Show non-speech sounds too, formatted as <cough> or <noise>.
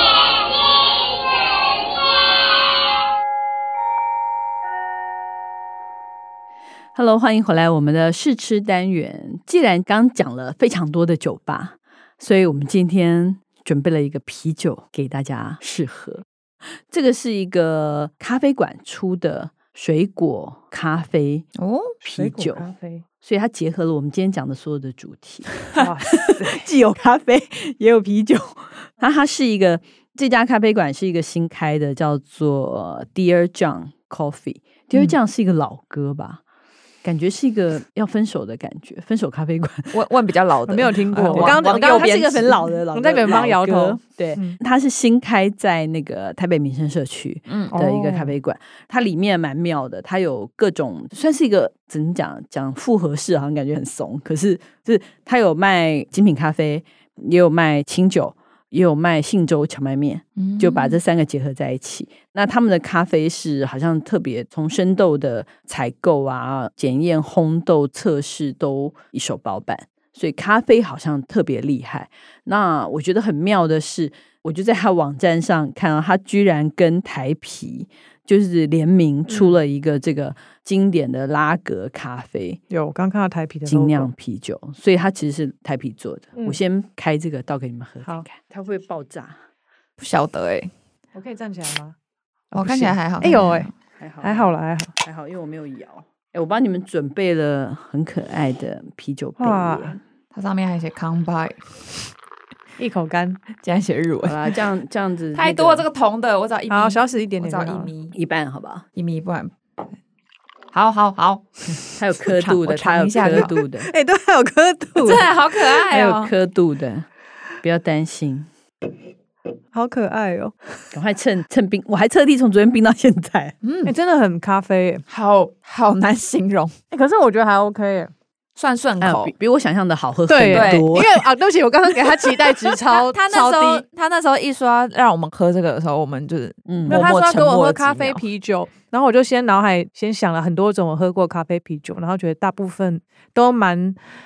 Hello，欢迎回来我们的试吃单元。既然刚讲了非常多的酒吧，所以我们今天准备了一个啤酒给大家试喝。这个是一个咖啡馆出的水果咖啡哦，啤酒，咖 <laughs> 啡，所以它结合了我们今天讲的所有的主题。哇塞，既有咖啡，也有啤酒。 <laughs> 它它是一个这家咖啡馆是一个新开的，叫做 Dear John Coffee。Dear 嗯 John 是一个老歌吧，感觉是一个要分手的感觉，分手咖啡馆。问问比较老的，没有听过，我嗯我刚往刚右它是边一个很指老的老歌，我在远方摇头老歌。对嗯，它是新开在那个台北民生社区。嗯 <laughs> 哦的一个咖啡馆，它里面蛮妙的，它有各种算是一个怎么讲讲复合式，好像感觉很怂，可是就是它有卖精品咖啡，也有卖清酒，也有卖信州荞麦面，就把这三个结合在一起。那他们的咖啡是好像特别从生豆的采购啊、检验、烘豆、测试都一手包办，所以咖啡好像特别厉害。那我觉得很妙的是，我就在他网站上看到他居然跟台啤就是联名出了一个这个经典的拉格咖啡有，我刚看到台啤的精 logo 酿啤酒，所以它其实是台啤做的。嗯我先开这个倒给你们喝好看看，它会不会爆炸？不晓得哎，我可以站起来吗？我看起来还好。哎呦看哎起还来还好，好，还好啦，还好。还好，因为我没有摇。哎，我帮你们准备了很可爱的啤酒杯哇耶。它上面还写 “combine”，一 <laughs> 口干，竟然写日好文，啦，这样这样子、太多了这个铜的，我找一米，好，小史一点我点就找好一了。米，一半，好不好？一米，不然好好好，它有刻度的，我尝它有一下就刻好度的，哎，对，还有 <laughs> 刻度， <laughs> 真的好可还哎爱有哦。刻度的，不要担心，好可爱哦。赶快趁趁冰，我还特地从昨天冰到现在。哎，真的很咖啡耶。好好难形容，哎，可是我觉得还 OK 嗯耶。算顺哎呦口比。比我想象的好喝对很对因多。为啊，对不起，我刚刚给他期待 <laughs> 值超他那超时候低。，他那时候一说要让我们喝这个的时候，我们就是嗯没有，他说默默要沉给我默喝了咖几啡秒啤酒，然后我就先脑海先想了很多种我喝过咖啡啤酒，然后觉得大部分都蛮